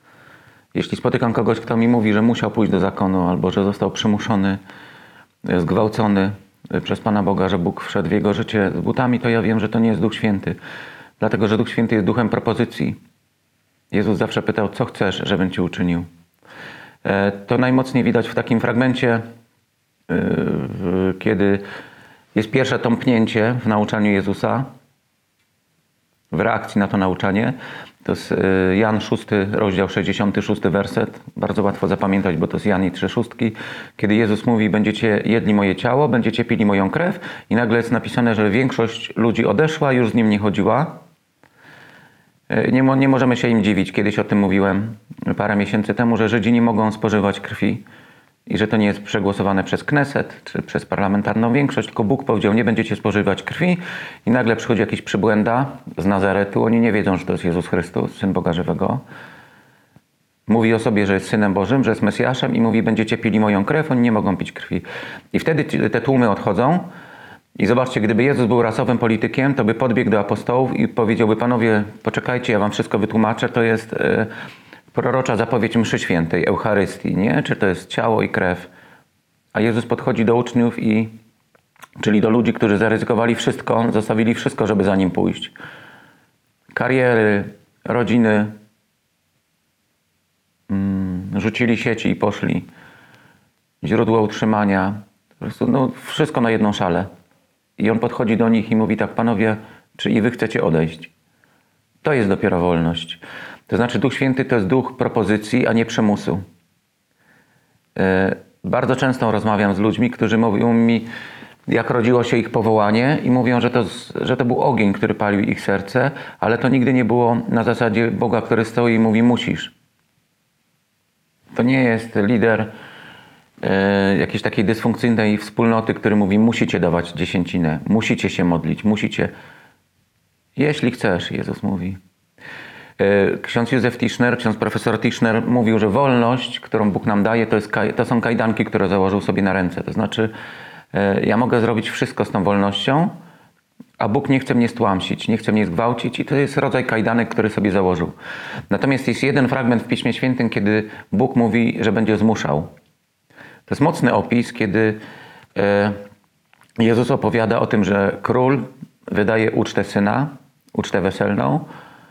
Jeśli spotykam kogoś, kto mi mówi, że musiał pójść do zakonu, albo że został przymuszony, e, zgwałcony e, przez Pana Boga, że Bóg wszedł w jego życie z butami, to ja wiem, że to nie jest Duch Święty. Dlatego, że Duch Święty jest duchem propozycji. Jezus zawsze pytał, co chcesz, żebym ci uczynił. E, To najmocniej widać w takim fragmencie, kiedy jest pierwsze tąpnięcie w nauczaniu Jezusa, w reakcji na to nauczanie. To jest e, Jan 6, rozdział 66, werset. Bardzo łatwo zapamiętać, bo to jest Jan i trzy szóstki. Kiedy Jezus mówi, będziecie jedli moje ciało, będziecie pili moją krew i nagle jest napisane, że większość ludzi odeszła, już z nim nie chodziła. E, Nie, nie możemy się im dziwić. Kiedyś o tym mówiłem parę miesięcy temu, że Żydzi nie mogą spożywać krwi i że to nie jest przegłosowane przez Kneset czy przez parlamentarną większość, tylko Bóg powiedział, nie będziecie spożywać krwi i nagle przychodzi jakiś przybłęda z Nazaretu. Oni nie wiedzą, że to jest Jezus Chrystus, Syn Boga Żywego. Mówi o sobie, że jest Synem Bożym, że jest Mesjaszem i mówi, będziecie pili moją krew, oni nie mogą pić krwi. I wtedy te tłumy odchodzą i zobaczcie, gdyby Jezus był rasowym politykiem, to by podbiegł do apostołów i powiedziałby, panowie, poczekajcie, ja wam wszystko wytłumaczę, to jest e, prorocza zapowiedź mszy świętej, Eucharystii, nie? Czy to jest ciało i krew. A Jezus podchodzi do uczniów i, czyli do ludzi, którzy zaryzykowali wszystko, zostawili wszystko, żeby za Nim pójść. Kariery, rodziny, mm, rzucili sieci i poszli. Źródło utrzymania, po prostu no, wszystko na jedną szalę. I on podchodzi do nich i mówi tak, panowie, czy i wy chcecie odejść? To jest dopiero wolność. To znaczy Duch Święty to jest duch propozycji, a nie przymusu. E, Bardzo często rozmawiam z ludźmi, którzy mówią mi, jak rodziło się ich powołanie i mówią, że to, że to był ogień, który palił ich serce, ale to nigdy nie było na zasadzie Boga, który stoi i mówi musisz. To nie jest lider e, jakiejś takiej dysfunkcyjnej wspólnoty, który mówi musicie dawać dziesięcinę, musicie się modlić, musicie. Jeśli chcesz, Jezus mówi. E, Ksiądz Józef Tischner, ksiądz profesor Tischner mówił, że wolność, którą Bóg nam daje, to, jest, to są kajdanki, które założył sobie na ręce. To znaczy, e, ja mogę zrobić wszystko z tą wolnością, a Bóg nie chce mnie stłamsić, nie chce mnie zgwałcić i to jest rodzaj kajdanek, który sobie założył. Natomiast jest jeden fragment w Piśmie Świętym, kiedy Bóg mówi, że będzie zmuszał. To jest mocny opis, kiedy e, Jezus opowiada o tym, że król wydaje ucztę syna, ucztę weselną,